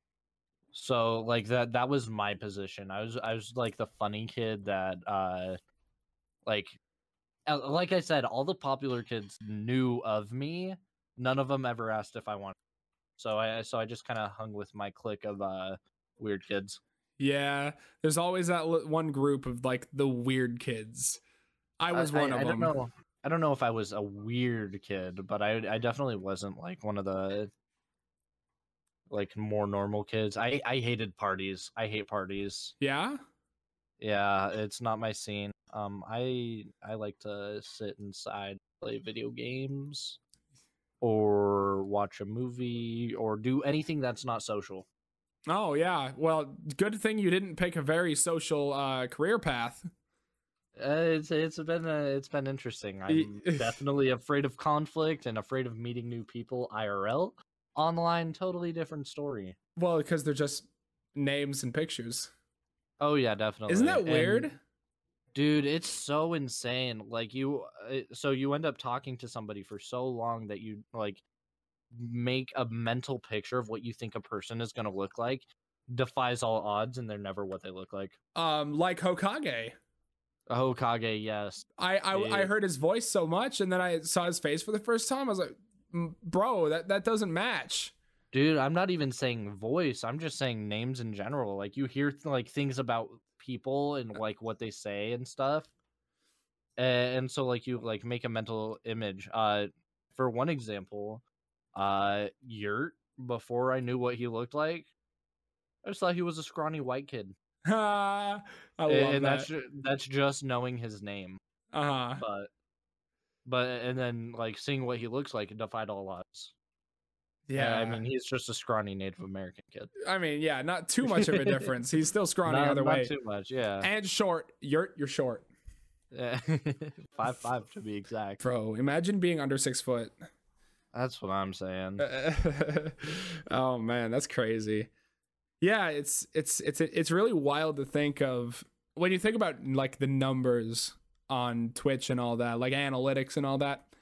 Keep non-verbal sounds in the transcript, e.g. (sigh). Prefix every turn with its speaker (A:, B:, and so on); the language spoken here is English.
A: So like that that was my position. I was I was like the funny kid that uh like uh, like I said all the popular kids knew of me. None of them ever asked if I wanted. So I so I just kind of hung with my clique of uh weird kids.
B: Yeah, there's always that li- one group of like the weird kids. I was one of
A: I
B: them.
A: Don't know, I don't know if I was a weird kid, but I I definitely wasn't like one of the like more normal kids. I I hated parties. I hate parties.
B: Yeah.
A: Yeah, it's not my scene. Um, I I like to sit inside play video games or watch a movie or do anything that's not social.
B: Oh yeah. Well, good thing you didn't pick a very social uh, career path.
A: Uh, it's it's been uh, it's been interesting. I'm
B: (laughs)
A: definitely afraid of conflict and afraid of meeting new people IRL. Online, totally different story.
B: Well, because they're just names and pictures.
A: Oh yeah, definitely.
B: Isn't that weird?
A: And, dude, it's so insane. Like you, uh, so you end up talking to somebody for so long that you like make a mental picture of what you think a person is going to look like defies all odds, and they're never what they look like.
B: Um, like Hokage.
A: Hokage, yes.
B: I I, I heard his voice so much, and then I saw his face for the first time. I was like, bro, that that doesn't match. (laughs)
A: Dude, I'm not even saying voice. I'm just saying names in general. Like you hear like things about people
B: Uh
A: and like what they say and stuff. And so like you like make a mental image. Uh for one example, uh Yurt, before I knew what he looked like, I just thought he was a scrawny white kid.
B: I love
A: and
B: that.
A: that's ju- that's just knowing his name.
B: uh-huh.
A: But but and then like seeing what he looks like it defied all odds.
B: Yeah,
A: I mean he's just a scrawny Native American kid.
B: I mean, yeah, not too much of a difference. He's
A: (laughs)
B: still scrawny
A: not,
B: either
A: not
B: way,
A: too much, yeah.
B: and short. You're you're short,
A: Yeah. (laughs) five five to be exact.
B: bro. Imagine being under six foot.
A: (laughs) That's what I'm saying.
B: Uh, oh man, that's crazy. Yeah, it's it's it's it's really wild to think of when you think about like the numbers on Twitch and all that, like analytics and all that.